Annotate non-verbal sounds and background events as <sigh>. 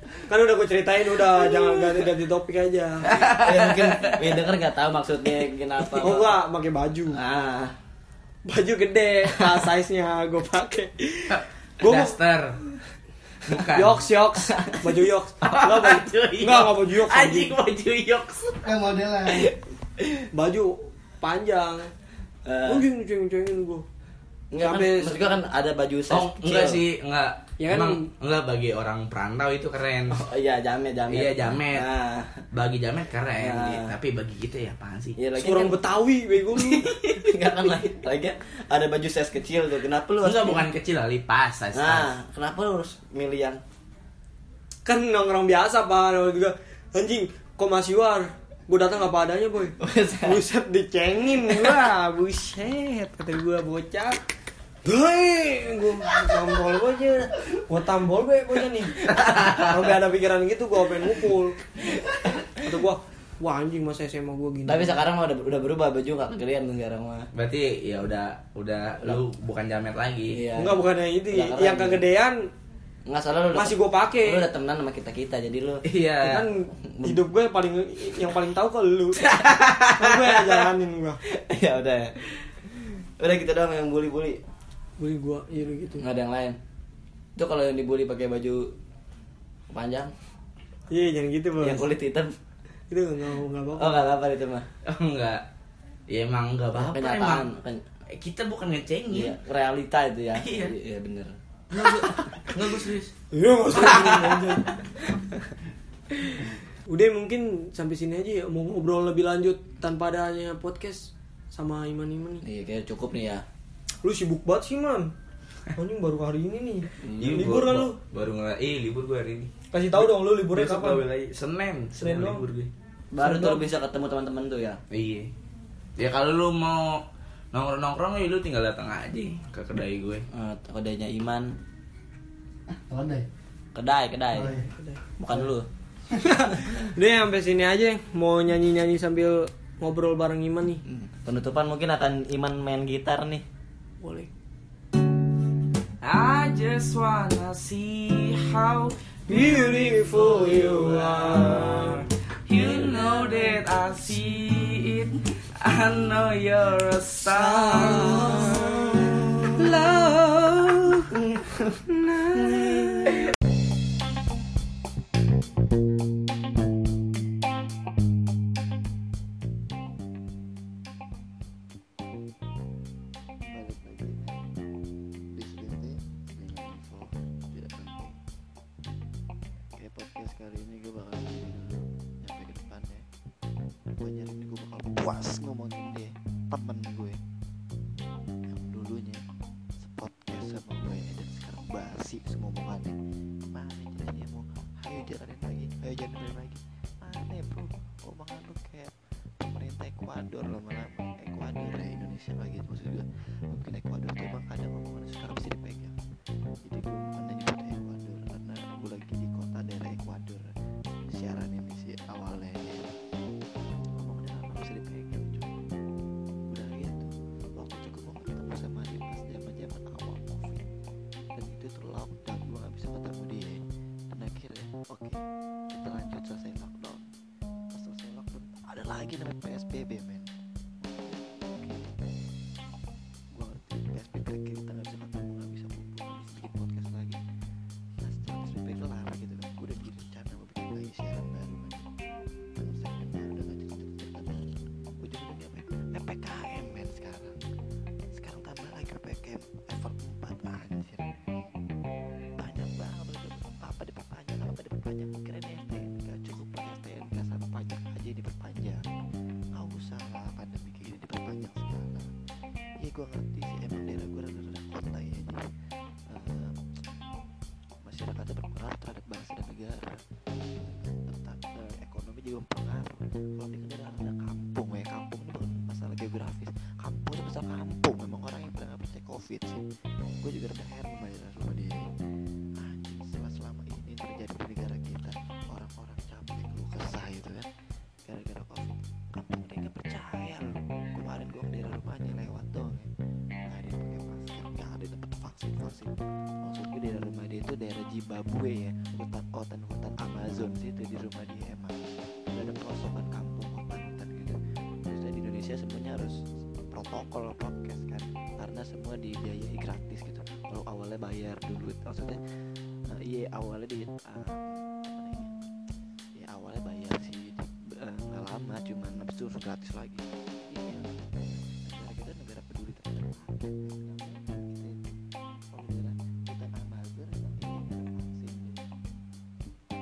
Kan udah gue ceritain udah jangan ganti-ganti topik aja. <laughs> ya mungkin ya denger nggak tahu maksudnya kenapa Oh enggak, pakai baju. ah Baju gede, nah, size-nya gue pakai. Gue mau Duster. Bukan. yoks yoks, baju yoks. Enggak baju. iya. Enggak enggak baju yoks. Anjing anjing. baju yoks. Kayak modelnya. Baju panjang. Eh. Anjing cengin-cengin gue. enggak kan, Sampai- maksud gua kan ada baju size Oh, enggak kecil. sih, enggak. Ya kan? Emang enggak bagi orang perantau itu keren. oh, iya jamet jamet Iya, jamet. ah <laughs> Bagi jamet keren, Nah. iya. tapi bagi kita ya apaan sih? iya lagi Seorang kan- Betawi bego lu. Enggak kan lagi, lagi ada baju size kecil tuh. Kenapa lu harus Enggak bukan kecil lah, lipas size. Nah, kenapa lu harus milih yang kan nongkrong biasa pak nongkrong juga anjing kok masih war gue datang apa adanya boy <laughs> Buset. buset dicengin <laughs> gua buset kata gua bocah Hei, gue tambol gue aja, gue tambol gue aja ya, nih. Sampai ada pikiran gitu, gue pengen mukul. Atau gue, wah anjing masa SMA gue gini. Tapi sekarang mah udah, udah berubah baju nggak kegelian lu sekarang mah. Berarti ya udah udah lu bukan jamet lagi. Iya. enggak bukan yang itu, Udah keren. yang kegedean Enggak salah lu. udah- Masih gua pakai. Lu udah temenan sama kita-kita jadi lu. Iya. kan hidup gue paling yang paling tahu kok <laughs> lu. Kan gue yang jalanin gue. <laughs> ya udah. ya. Udah kita doang yang bully-bully. Bui gue, iya lu gitu. Enggak ada yang lain. Itu kalau yang dibully pakai baju panjang, Iya jangan gitu bos. yang kulit hitam. Itu nggak mau nggak apa-apa. Oh, enggak apa-apa itu mah. Oh, enggak. Ya emang enggak apa-apa Kenyataan. emang. Ken- Eh, Kita bukan Iya, ngecengin. realita itu ya. Iya. Iya, bener. Enggak, gua- enggak gue serius. Iya nggak usah. Anjay. Udah mungkin sampai sini aja ya. Mau ngobrol lebih lanjut tanpa adanya podcast sama Iman Iman nih. Iya, kayak cukup nih ya. Lu sibuk banget sih man. Anjing baru hari ini nih. Iya, libur gua- kan lu? Baru ngeliat, eh libur gue hari ini. Kasih tahu dong lu liburnya Besok kapan? gua lagi. Senin, Senin Senin doang? libur gue. Baru tuh lu bisa ketemu teman-teman tuh ya. Iya. Ya kalau lu mau nongkrong-nongkrong ya lu tinggal datang aja ke kedai gue. Eh, Kedainya Iman. Apaan deh? Kedai, kedai. Oh, iya. Bukan <laughs> lu. Udah ya, sampai sini aja. Mau nyanyi nyanyi sambil ngobrol bareng Iman nih. Hmm. Penutupan mungkin akan Iman main gitar nih. Boleh. I just wanna see how Beautiful you are. uh, you know that I see it. I know you're a star. balik lagi diselinting dengan info tidak penting Oke podcast kali ini gue bakal ngomongin dulu nyampe ke depan ya gue nyari gue bakal puas ngomongin deh temen gue yang dulunya sepodcast sama gue ini dan sekarang basi semua omongannya mana jadinya mau ayo jalanin lagi ayo jalanin lagi mana ya, bro omongan lu kayak pemerintah Ekuador lama-lama Ekuador ya Indonesia nggak gitu maksud gue mungkin Ekuador tuh emang kadang omongan suka harus dipegang jadi gue bukan nyebut Ekuador karena gue lagi di kota daerah Ekuador siaran ini sih awalnya ya. omongannya lama bisa dipegang cuy udah gitu waktu itu gue mau ketemu sama dia pas zaman zaman awal covid dan itu tuh lockdown gue gak bisa ketemu dia dan akhirnya oke kita lanjut selesai lockdown pas selesai lockdown ada lagi namanya PSBB men gue ngerti PSBB akhirnya kita nggak bisa ketemu nggak bisa kumpul nggak bisa bikin podcast lagi nah setelah PSBB kelar gitu kan gue udah bikin rencana mau bikin lagi siaran baru kan kan segmen baru dengan cerita-cerita dan ujung-ujungnya apa ya? PPKM men sekarang sekarang tambah lagi PPKM level 4 anjir banyak banget udah apa diperpanjang apa diperpanjang keren ya STNK cukup ya, pakai STNK sama pajak aja diperpanjang nggak usah lah pandemi kayak gini diperpanjang segala iya gue ngerti sih emang daerah gue rada-rada kota ya jadi eh, masyarakatnya berpengaruh terhadap bangsa dan negara tentang eh, ekonomi juga mempengaruhi kalau di daerah-daerah kampung hidup gue juga rada heran sama diri sama dia anjing setelah selama ini terjadi di negara kita orang-orang capek lu kesah gitu kan gara-gara covid kampung dia nggak percaya lu kemarin gue dari rumahnya lewat dong ya. nggak ada yang pakai masker nggak ada tempat vaksin vaksin maksud gue daerah rumah dia itu daerah Zimbabwe ya hutan hutan hutan Amazon situ di rumah dia emang Udah ada perosokan kampung hutan hutan gitu terus dari Indonesia semuanya harus protokol podcast kan karena semua dibiayai gratis gitu kalau awalnya bayar dulu maksudnya eh, iya awalnya di eh, apa namanya? ya awalnya bayar sih eh, nggak lama cuman habis itu langsung gratis lagi ya.